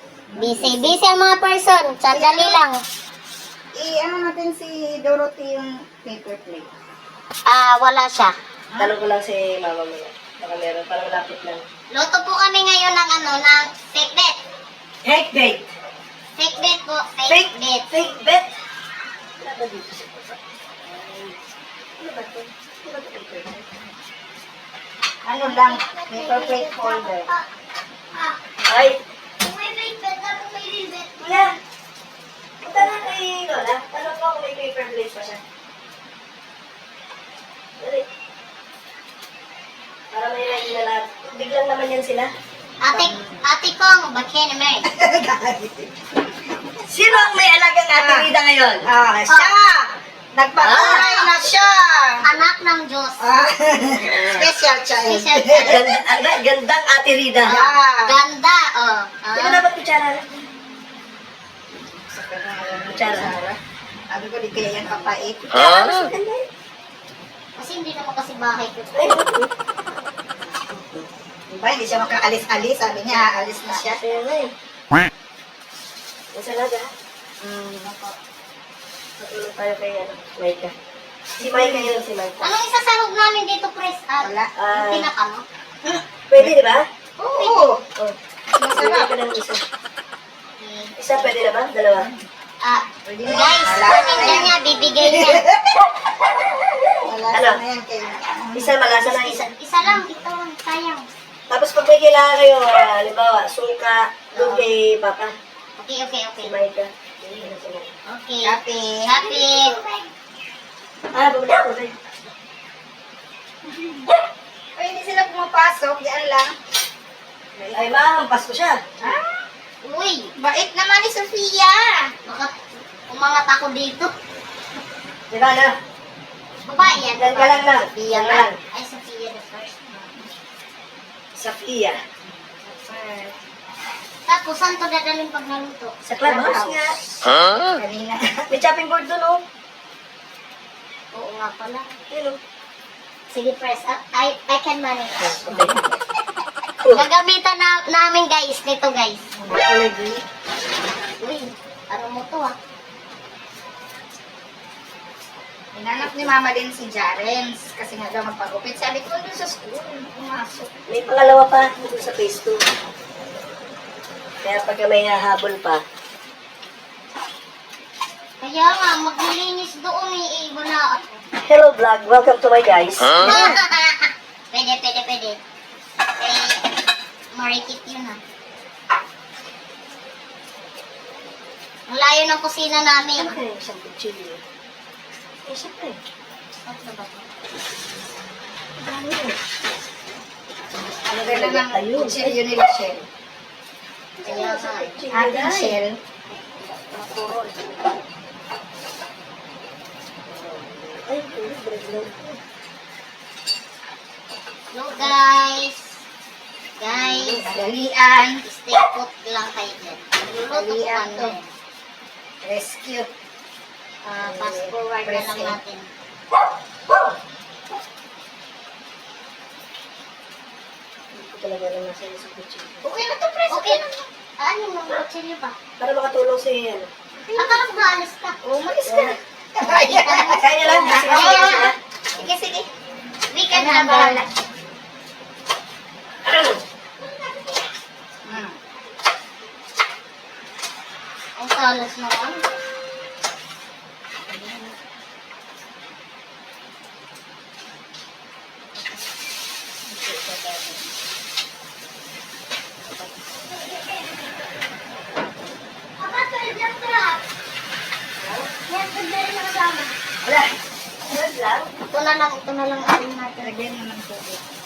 busy. Busy ang mga person. Sandali lang. I-ano natin si Dorothy yung paper plate. Ah, wala siya. Tanong ko lang si mama mo na. Baka meron, parang lapit lang. Luto po kami ngayon ng ano, ng fake bet. Fake date! Po, fake, Fake, bet. fake bet! Wala ba dito sa pusa? Ano ba ito? Ano ba ito paper bet? Ano lang, paper plate folder. Ay! May fake bet, ako may real bet. Kuya! Punta na kay Lola. Tanong ko kung may paper plate pa siya. Dali. Para may na lahat. Biglang naman yan sila. Ate, ate Kong, bakit naman? Sino ang may alagang ate Rita ngayon? Ah, siya! Nagpatuloy na siya! Anak ng Diyos. Ah, special child. Special Ganda, ang gandang ate Rita. Ah. Ganda, oh. Di ba Ah. dapat kutsara? Kutsara. Sabi ko, di kaya yan kapait. Huh? Kasi hindi naman kasi bahay ko. Diba, hindi siya makaalis-alis. Sabi niya, aalis na siya. Nga eh. Masalaga. Mm. Matulog tayo kay ano, Maika. Si Maika yun, si Maika. Anong isasahog namin dito, Pres? Ah, Wala. Ah. pinaka mo? Pwede, di ba? Oo! Oh. Masarap. Pwede ka ng isa. Isa pwede na ba? Dalawa? Ah, Pwede na. guys, paninda niya, bibigay niya. Wala Ano? na yan kay Isa, malasa na Isa, isa. lang, ito lang, sayang. Tapos pag may kailangan kayo, ah, halimbawa, suka, doon kay Papa. Okay, okay, okay. Na si Maika. Okay. Happy. Happy. Ah, bumalik sa'yo. Ay, hindi sila pumapasok. Diyan lang. Ay, ma'am, Pasko siya. Ah, Uy, bait naman ni Sofia. baka umangat ako dito. Di ba na? Babae yan. Yan ka lang na. Sophia Yan lang. lang. Ay, Sophia the first. Safia. Tapos, saan to dadalhin pag naluto? Sa clubhouse nga. Kanina. May chopping board doon, oh. Oo nga pala. Yun, oh. Sige, press. Ah, I, I can manage. Okay. Gagamitan na, namin, guys, nito, guys. Already. Uy, ano mo to, ah? Hinanap ni Mama din si Jarens kasi nga daw magpagupit. Sabi ko, doon sa school, pumasok. May pangalawa pa dito sa phase 2. Kaya pagka may hahabol pa, Kaya nga, maglilinis doon, eh, iba na ako. Hello vlog, welcome to my guys. pwede, pwede, pwede. Eh, marikit yun, ha? Ang layo ng kusina namin. Ano kaya yung isang kutsilyo? Eh, siyempre. Ano ba to? Ano yun? Ano rin lang ang kutsilyo ni Michelle. Tulog, bread Hello, guys. Guys, Dalian. stay put lang kayo dyan. Dalian to. Rescue. Ah, fast forward na lang natin. Ko talaga lang nasa isang kutsilyo. Okay na to, Pres. Okay. Ah, ano yung kutsilyo pa? Para makatulong si, ano. Akala ko maalis ka. Oh, malis ka. Kaya lang, Kaya sila. Sige, sige. Weekend na bahala. Ang salas naman. Wala. Wala lang. Ito na lang, ito na lang alin natin. Lagyan mo ng tubig.